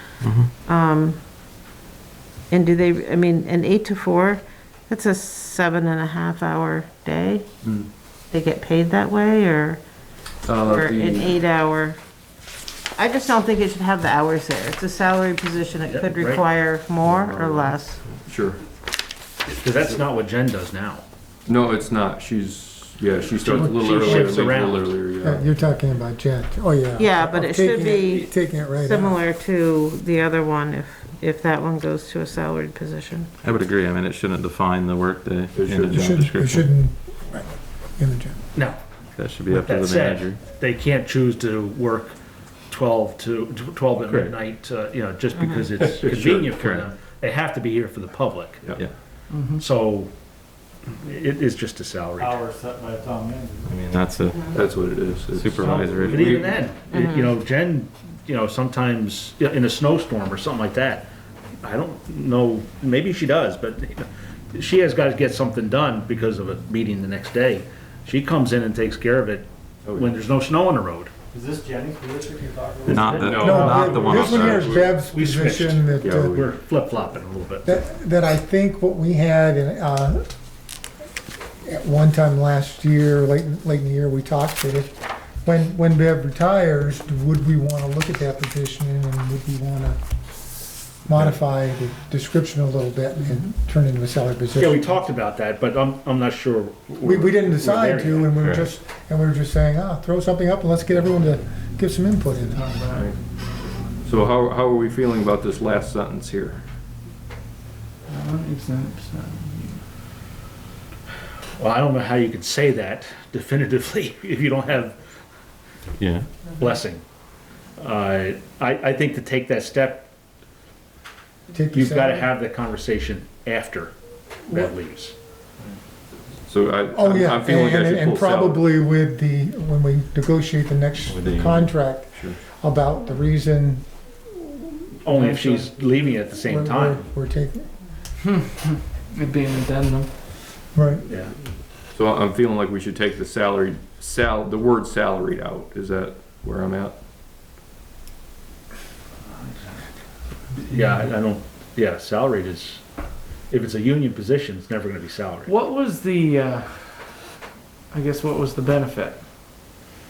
Um, And do they, I mean, an eight to four, that's a seven and a half hour day? They get paid that way, or, Uh, or an the- eight hour? I just don't think it should have the hours there. It's a salary position, it could right. require more or less. Sure. Because that's not what Jen does now. No, it's not. She's, yeah, she starts a little She earlier, leaves shifts a little around. earlier, Yeah, yeah. You're talking about Jen, oh, yeah. Yeah, but it should Taking it- be Taking it right out. Similar to the other one, if, if that one goes to a salaried position. I would agree. I mean, it shouldn't define the workday in the shouldn't. You job shouldn't, you description. shouldn't, right, in the job. No. That should be up to That the said, manager. They can't choose to work twelve to, twelve at Correct. midnight, uh, you know, just because it's convenient for them. They have to be here for the public, Yeah. so it is just a salary. Uh, hours set by the town manager. I mean, that's a That's what it is. It's- supervisory. But even then, it- you know, Jen, you know, sometimes, you know, in a snowstorm or something like that, I don't know, maybe she does, but you know, she has got to get something done because of a meeting the next day. She comes in and takes care of it when there's no snow on the road. Is this Jenny's position you're talking about? Not the, No, not the one This one here outside. is Deb's We switched. position that, Yeah, uh, we- We're flip-flopping a little bit. that, that I think what we had in, uh, at one time last year, late, late in the year, we talked that if, when, when Bev retires, would we want to look at that position and would we want to modify the description a little bit and turn it into a salary position? Yeah, we talked about that, but I'm, I'm not sure. We, we're- we didn't we're decide there to, yet. and we were Correct. just, and we were just saying, ah, throw something up and let's get everyone to give some input in Uh, it. So how, how are we feeling about this last sentence here? Well, I don't know how you could say that definitively if you don't have Yeah. blessing. Uh, I, I think to take that step, Take the You've got to salary. have the conversation after that leaves. So I, Oh, I'm- yeah, I'm feeling and, I should and pull salary. probably with the, when we negotiate the next With the- contract, Sure. about the reason. Only if she's leaving at the we're- same we're- time. We're taking, It'd be an addendum. right, Yeah. So I'm feeling like we should take the salary, sal, the word salaried out. Is that where I'm at? Yeah, I I don't, yeah, salaried is, if it's a union position, it's never going to be salaried. What was the, uh, I guess what was the benefit?